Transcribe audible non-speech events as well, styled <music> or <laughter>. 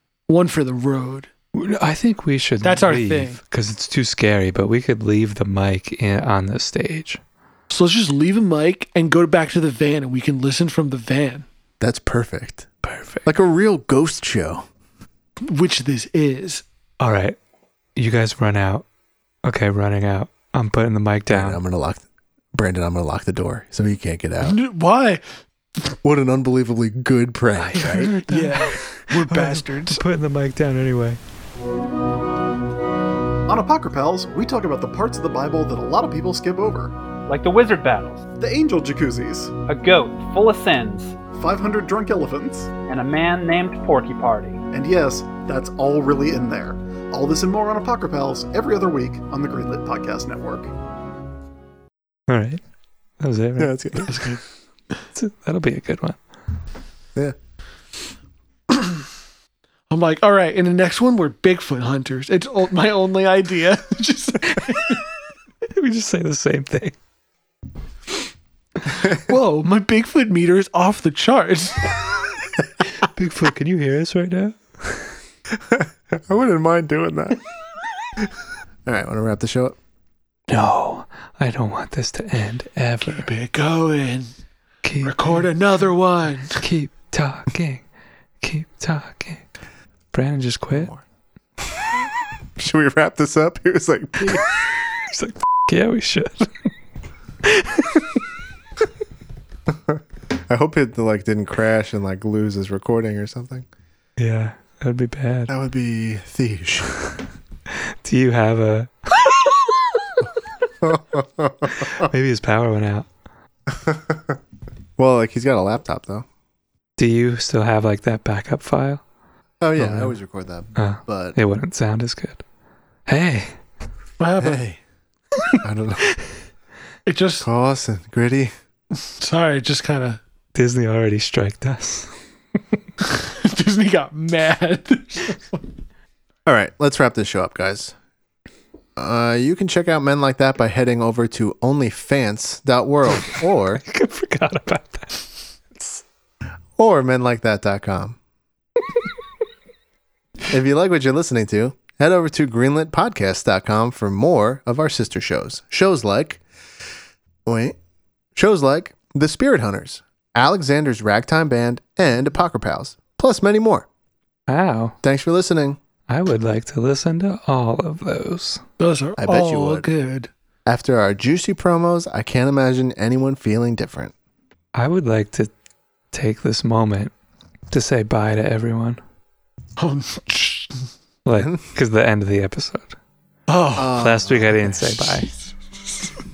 One for the road. I think we should. That's our thing. because it's too scary. But we could leave the mic in, on the stage. So let's just leave a mic and go back to the van and we can listen from the van, That's perfect. Perfect. Like a real ghost show. which this is. All right, you guys run out. Okay, running out. I'm putting the mic Brandon, down. I'm gonna lock. Brandon, I'm gonna lock the door so he can't get out. N- <laughs> Why? What an unbelievably good prank, right? <laughs> <laughs> Yeah. We're I'm bastards. putting the mic down anyway. On Apocrypals, we talk about the parts of the Bible that a lot of people skip over. like the wizard battles, The angel jacuzzis, a goat full of sins, 500 drunk elephants, and a man named Porky Party. and yes, that's all really in there. All this and more on Apocrypals every other week on the Greenlit Podcast Network. All right, that was it. Right? Yeah, that's good. That's good. That's it. That'll be a good one. <laughs> Yeah. I'm like, all right, in the next one, we're Bigfoot hunters. It's o- my only idea. <laughs> just we just say the same thing. <laughs> Whoa, my Bigfoot meter is off <laughs> the charts. Bigfoot, can you hear us right now? I wouldn't mind doing <laughs> that. All right, want to wrap the show up? No, I don't want this to end ever. Keep it going. Keep Record another one. Keep talking. Keep talking. Brandon just quit. Should we wrap this up? <laughs> He was like, He's like, "F- yeah, we should. <laughs> I hope it like didn't crash and like lose his recording or something. Yeah, that'd be bad. That would be Thiesh. Do you have a? <laughs> Maybe his power went out. <laughs> well, like he's got a laptop though. Do you still have like that backup file? Oh yeah, Oh, I yeah. always record that. Uh, But it wouldn't sound as good. Hey, <laughs> What happened? hey, I don't know. It just Carson, Gritty, Sorry, just kind of Disney already striked us. <laughs> <laughs> Disney got mad. <laughs> All right, let's wrap this show up, guys. Uh, you can check out Men Like That by heading over to onlyfans.world or I forgot about that. or menlikethat.com. if you like what you're listening to, head over to greenlitpodcast.com for more of our sister shows. Shows like wait, shows like The Spirit Hunters, Alexander's Ragtime Band, and Apocrypal Pals, plus many more. Wow. Thanks for listening. I would like to listen to all of those. Those are I bet all you would. good. <laughs> After our juicy promos, I can't imagine anyone feeling different. I would like to take this moment to say bye to everyone. <laughs> Oh, Like, because the end of the episode. oh. Um, Last week I didn't say bye.